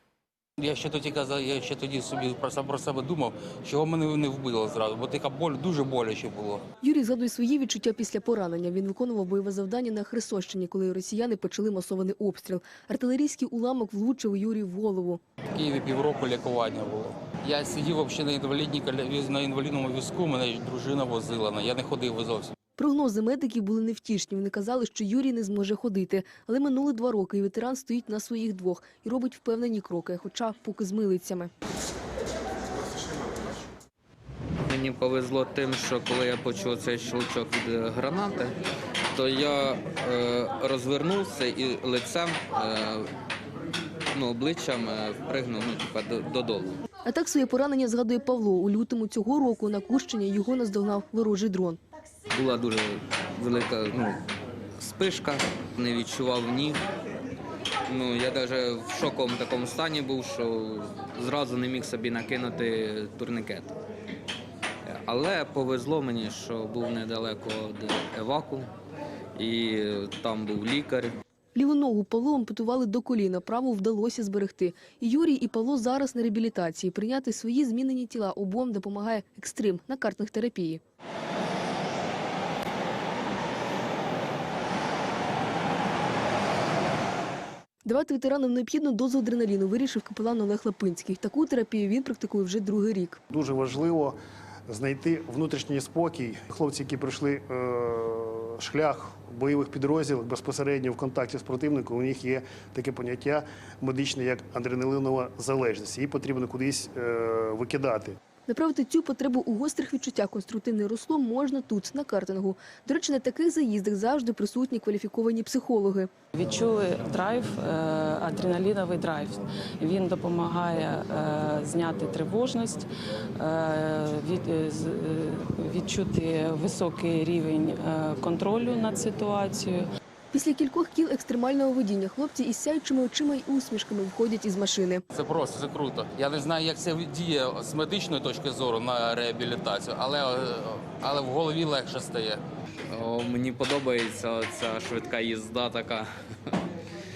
Я ще тоді казав, я ще тоді собі про сам про себе думав, чого мене не вбило зразу, бо така боль дуже боляче було. Юрій згадує свої відчуття після поранення. Він виконував бойове завдання на Херсонщині, коли росіяни почали масований обстріл. Артилерійський уламок влучив Юрію в голову. В Києві півроку лікування було. Я сидів взагалі на інвалідній на інвалідному візку, мене дружина возила. Я не ходив зовсім. Прогнози медиків були невтішні. Вони казали, що Юрій не зможе ходити. Але минули два роки, і ветеран стоїть на своїх двох і робить впевнені кроки, хоча поки з милицями. Мені повезло тим, що коли я почув цей щелчок від е, гранати, то я е, розвернувся і лицем, е, ну, обличчям е, впригнув ну, типа, додолу. А так своє поранення згадує Павло. У лютому цього року на Кущині його наздогнав ворожий дрон. Була дуже велика ну, спишка, не відчував ніг. Ну, я навіть в шоковому такому стані був, що зразу не міг собі накинути турникет. Але повезло мені, що був недалеко від еваку, і там був лікар. Ліву ногу Павло ампутували до коліна, праву вдалося зберегти. І Юрій і Павло зараз на реабілітації. Прийняти свої змінені тіла обом допомагає екстрим на картних терапії. Давати ветеранам необхідну дозу адреналіну, вирішив капелан Олег Лапинський. Таку терапію він практикує вже другий рік. Дуже важливо знайти внутрішній спокій. Хлопці, які пройшли е, шлях бойових підрозділах безпосередньо в контакті з противником, у них є таке поняття медичне, як адреналінова залежність. Її потрібно кудись е, викидати. Направити цю потребу у гострих відчуттях конструктивне русло можна тут, на картингу. До речі, на таких заїздах завжди присутні кваліфіковані психологи. Відчули драйв, е, адреналіновий драйв. Він допомагає е, зняти тривожність, е, відчути високий рівень контролю над ситуацією. Після кількох кіл екстремального водіння хлопці із сяючими очима й усмішками виходять із машини. Це просто це круто. Я не знаю, як це діє з медичної точки зору на реабілітацію, але, е, але в голові легше стає. О, мені подобається ця швидка їзда така.